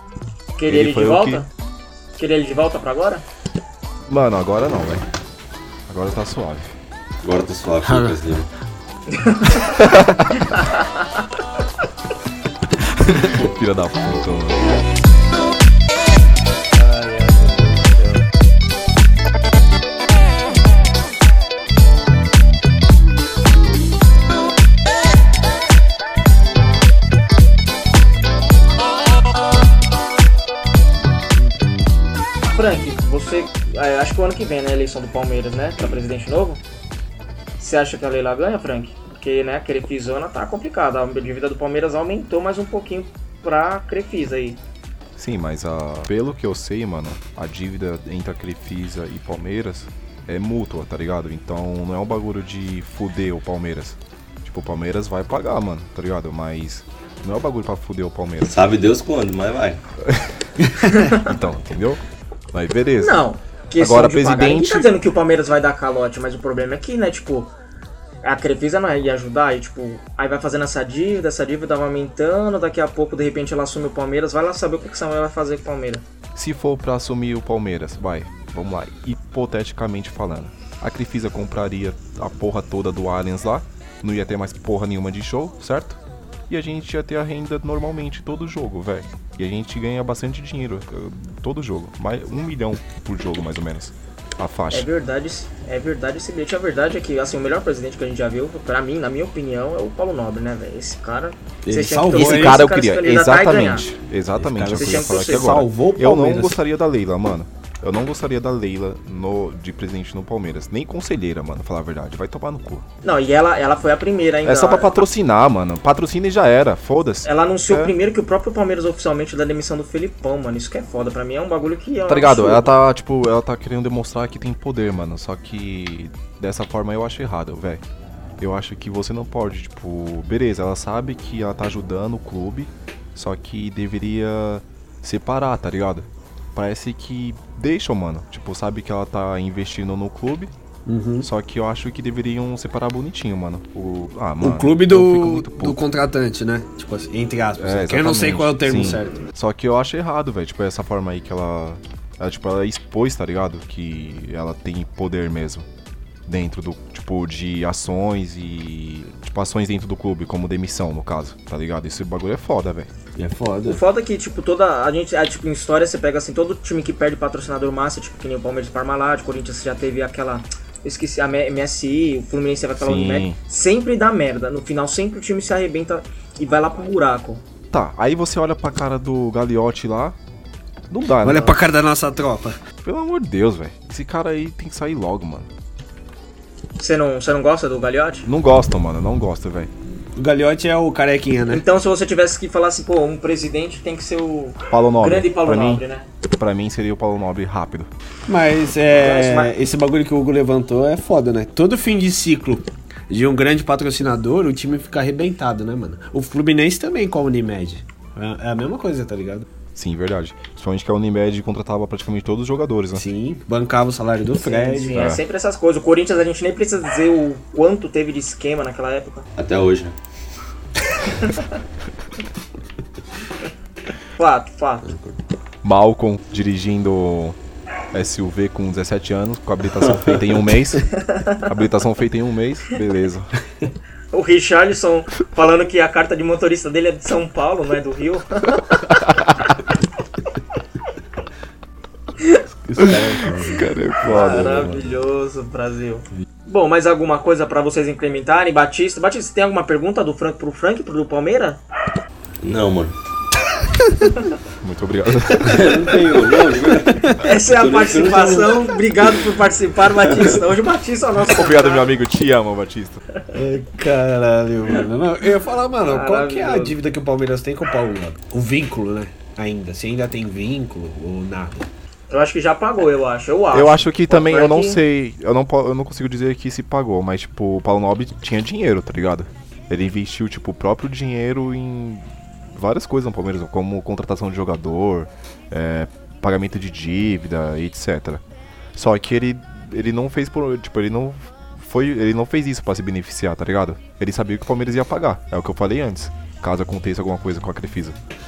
Queria Ele ele, de foi o volta? Queria ele de volta pra agora? Mano, agora não, velho. Agora tá suave. Agora tá suave, Lucas Lima. Filha da puta, mano. Frank, você. é, acho que o ano que vem, né? A eleição do Palmeiras, né? Pra presidente novo. Você acha que a Leila ganha, Frank? Porque, né, a Crefisona tá complicada. A dívida do Palmeiras aumentou mais um pouquinho pra Crefisa aí. Sim, mas a... pelo que eu sei, mano, a dívida entre a Crefisa e Palmeiras é mútua, tá ligado? Então não é um bagulho de fuder o Palmeiras. Tipo, o Palmeiras vai pagar, mano, tá ligado? Mas não é um bagulho pra fuder o Palmeiras. Sabe Deus quando, mas vai. Então, entendeu? Mas beleza. Não. questão Agora, de pagar. presidente- Ninguém tá dizendo que o Palmeiras vai dar calote, mas o problema é que, né, tipo, a Crefisa não ia ajudar e, tipo, aí vai fazendo essa dívida, essa dívida vai aumentando, daqui a pouco, de repente, ela assume o Palmeiras, vai lá saber o que que Samuel vai fazer com o Palmeiras. Se for pra assumir o Palmeiras, vai, vamos lá, hipoteticamente falando. A Crefisa compraria a porra toda do Allianz lá, não ia ter mais porra nenhuma de show, certo? E a gente ia ter a renda normalmente todo jogo, velho. E a gente ganha bastante dinheiro eh, todo jogo, mais um milhão por jogo mais ou menos. A É faixa. verdade, esse- é verdade esse bilhete. A verdade é que, assim, o melhor presidente que a gente já viu, pra mim, na minha opinião, é o Paulo Nobre, né, velho? Esse cara... vocês tinham salvou, que torcer hein? Esse pra cara eu se queria, candidatar e ganhar. exatamente, exatamente. Esse é Eu cara queria se falar aqui processou. agora. Salvou o Eu não Palmeiras. gostaria da Leila, mano. Eu não gostaria da Leila no, de presidente no Palmeiras. Nem conselheira, mano, falar a verdade. Vai tomar no cu. Não, e ela, ela foi a primeira ainda. né? É só pra patrocinar, mano. Patrocina e já era. Foda-se. Ela anunciou É. primeiro que o próprio Palmeiras oficialmente da demissão do Felipão, mano. Isso que é foda. Pra mim é um bagulho que. é um Tá ligado? absurdo. Ela tá, tipo, ela tá querendo demonstrar que tem poder, mano. Só que dessa forma eu acho errado, velho. Eu acho que você não pode, tipo, beleza, ela sabe que ela tá ajudando o clube, só que deveria separar, tá ligado? Parece que deixam, mano. Tipo, sabe que ela tá investindo no clube. Uhum. Só que eu acho que deveriam separar bonitinho, mano. O, ah, mano, O clube eu fico do, muito puto. do contratante, né? Tipo assim, entre aspas. É, né? que eu não sei exatamente. qual é o termo Sim. certo. Só que eu acho errado, velho. Tipo, essa forma aí que ela, ela. Tipo, ela expôs, tá ligado? Que ela tem poder mesmo. Dentro do. Tipo, de ações e. Tipo, ações dentro do clube, como demissão, no caso, tá ligado? Esse bagulho é foda, velho. É O foda. foda é que, tipo, toda. A gente. ah, tipo, em história você pega assim, todo time que perde patrocinador massa, tipo, que nem o Palmeiras Parmalat, o Corinthians já teve aquela. eu esqueci, a M- MSI, o Fluminense vai pela Sim. Unimed, sempre dá merda. No final, sempre o time se arrebenta e vai lá pro buraco. Tá, aí você olha pra cara do Galiote lá. Não dá, né? Olha é pra cara da nossa tropa. Pelo amor de Deus, velho. Esse cara aí tem que sair logo, mano. Você não, você não gosta do Gagliotti? Não gosto, mano. Não gosto, velho. O Galiote é o carequinha, né? Então, se você tivesse que falar assim, pô, um presidente tem que ser o Paulo Nobre. grande Paulo pra Nobre, mim, né? Pra mim seria o Paulo Nobre rápido. Mas Mas, é, mas- esse bagulho que o Hugo levantou é foda, né? Todo fim de ciclo de um grande patrocinador, o time fica arrebentado, né, mano? O Fluminense também com a Unimed. É- É a mesma coisa, tá ligado? Sim, verdade. Principalmente que a Unimed contratava praticamente todos os jogadores, né? Sim, bancava o salário do Fred. Sim, é sempre essas coisas. O Corinthians, a gente nem precisa dizer o quanto teve de esquema naquela época. Até hoje, né? Fato, fato. Malcolm dirigindo SUV com 17 anos, com habilitação feita em um mês. habilitação feita em um mês, beleza. O Richarlison falando que a carta de motorista dele é de São Paulo, não é do Rio. Esse cara é foda, mano. Maravilhoso, Brasil. Bom, mais alguma coisa pra vocês incrementarem? Batista, Batista, tem alguma pergunta do Frank pro Frank, pro do Palmeira? Não, mano. Muito obrigado. não um, tenho, não, de verdade. Essa é a Tô nem esperando participação. Obrigado por participar, Batista. Hoje o Batista é o nosso. obrigado, meu convidado. amigo. Te amo, Batista. Ai, Caralho, mano. Não, eu ia falar, mano, qual que é a Maravilhoso. dívida que o Palmeiras tem com o Paulo? Lado? O vínculo, né? Ainda. Se ainda tem vínculo ou nada. Eu acho que já pagou, eu acho. Eu acho. Eu acho que Ah, Pô, também, eu não Frank- sei, eu não, po- eu não consigo dizer que se pagou, mas, tipo, o Paulo Nobre tinha dinheiro, tá ligado? Ele investiu, tipo, o próprio dinheiro em várias coisas no Palmeiras, como contratação de jogador, é, pagamento de dívida, e etc. Só que ele, ele não fez por, tipo, ele não foi, ele não fez isso pra se beneficiar, tá ligado? Ele sabia que o Palmeiras ia pagar, é o que eu falei antes. Caso aconteça alguma coisa com a Crefisa.